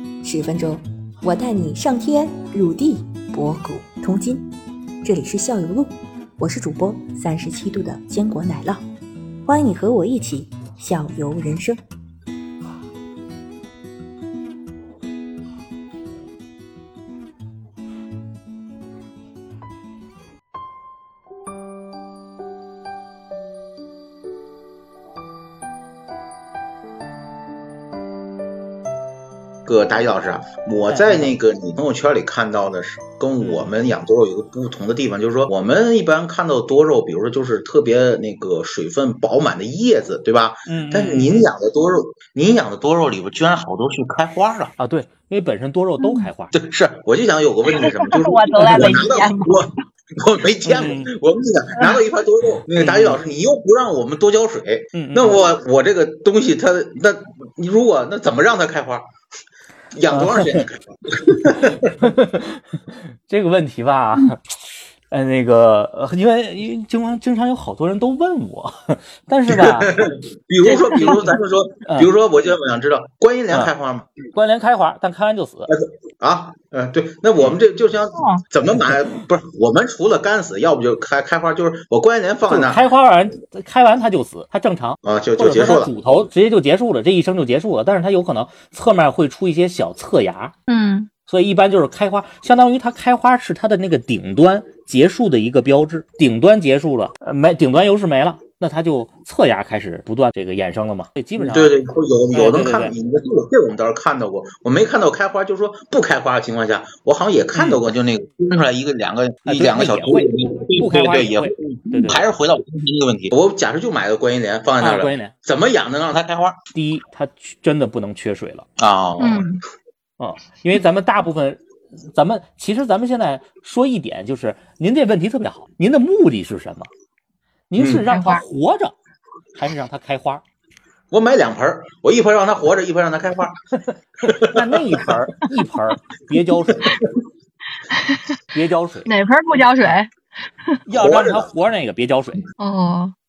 十分钟，我带你上天入地，博古通今。这里是校友录，我是主播三十七度的坚果奶酪，欢迎你和我一起校游人生。个大一老师啊，我哎在那个你朋友圈里看到的是，跟嗯我们养多肉有一个不同的地方，就是说我们一般看到多肉，比如说就是特别那个水分饱满的叶子，对吧？嗯，但是您养的多肉，您养的多肉里边居然好多是开花了。啊，对，因为本身多肉都开花，嗯对，是，我就想有个问题是什 么，就是我从来没拿到见嗯过。我我没见过， 我们想拿到一盘多肉，那个大一老师，你又不让我们多浇水，嗯，那我我这个东西它那你如果那怎么让它开花？养多长时 间？这个问题吧，嗯呃，那个，呃因为因为经常经常有好多人都问我，但 是吧，比如说，比如说咱们说， 嗯比如说，我就想知道关于莲嗯开花吗？关联开花，但开完就死。啊，嗯，对，那我们这就哦像怎么买？不是我们除了干死，要不就开开花，就是我关于莲放就在是那儿开花完，开完它就死，它正常，啊，就或就者结束说它了。主头直接就结束了，这一生就结束了。但是它有可能侧面会出一些小侧芽，嗯，所以一般就是开花，相当于它开花是它的那个顶端结束的一个标志，顶端结束了，呃，没顶端油是没了，那它就侧芽开始不断这个衍生了嘛，所以基本上哎对对，有有能对对看，对你的这个这个我们倒是看到过，我没看到开花，就是说不开花的情况下，我好像也看到过，就那个分出来一个两个嗯啊一对两个那小也株会子，对不开花对也也会，嗯对对，还是回到我刚才那个问题，我假设就买个观音莲放在那啊，儿关了，键点，怎么养能让它开花？第一，它真的不能缺水了。啊，嗯，啊，因为咱们大部分，咱们其实咱们现在说一点，就是您这问题特别好，您的目的是什么？您是嗯让它开花活着，还是让它开花？我买两盆儿，我一盆儿让它活着，一盆儿让它开花。那那一盆儿一盆儿，别浇水，别浇水，哪盆不浇水？要活让着它呢活着那个别浇水，哦，